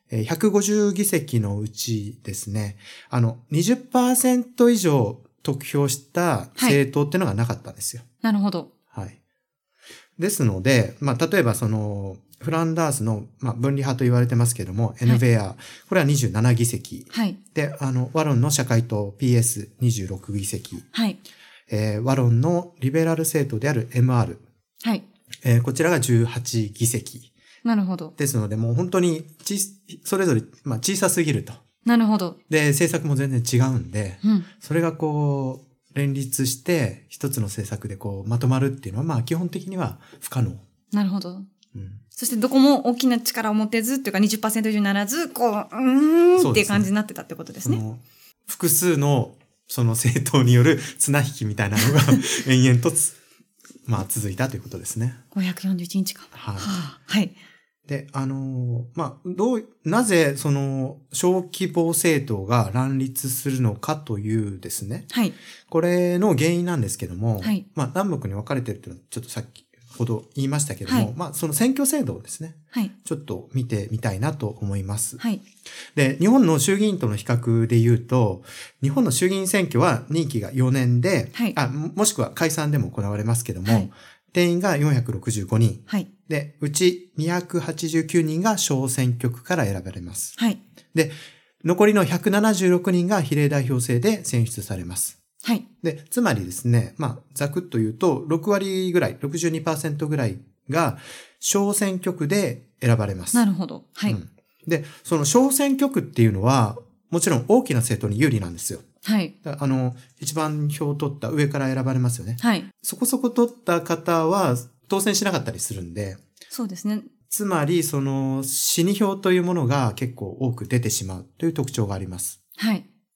えー150議席のうちですね、あの、20%以上得票した政党ってのがなかったんですよ。なるほど。はい。ですので、まあ、例えばその、フランダースの、まあ、分離派と言われてますけども、NVR、これは27議席。はい。で、あの、ワロンの社会党 PS26 議席。はい。えーワロンのリベラル政党である MR。はい。えーこちらが18議席。なるほど。ですので、もう本当にち、それぞれ、まあ、小さすぎると。なるほど。で、政策も全然違うんで、うん。それがこう、連立して、一つの政策でこう、まとまるっていうのは、まあ、基本的には不可能。なるほど。うんそしてどこも大きな力を持てずっていうか20%以上にならず、こう、うーんっていう感じになってたってことですそね。の複数のその政党による綱引きみたいな のが延々とつ、まあ、続いたということですね。 541日か。はい、はあ、はい。で、あのーまあ、どう、なぜ、その、小規模政党が乱立するのかというですね、はい。これの原因なんですけども、はいまあ、南北に分かれてるっていうのは、ちょっとさっきほど言いましたけども、はいまあ、その選挙制度をですね、はい。ちょっと見てみたいなと思います。はい。で、日本の衆議院との比較で言うと、日本の衆議院選挙は任期が4年で、はいあももしくは解散でも行われますけども、はい定員が465人。はい。で、うち289人が小選挙区から選ばれます。はい。で、残りの176人が比例代表制で選出されます。はい。で、つまりですね、まあ、ざくっと言うと、6割ぐらい、62%ぐらいが小選挙区で選ばれます。なるほど。はい。うんで、その小選挙区っていうのは、もちろん大きな政党に有利なんですよ。はい。だあの、一番票を取った上から選ばれますよね。はい。そこそこ取った方は当選しなかったりするんで、そうですね。つまり、その、死に票というものが結構多く出てしまうという特徴があります。はい。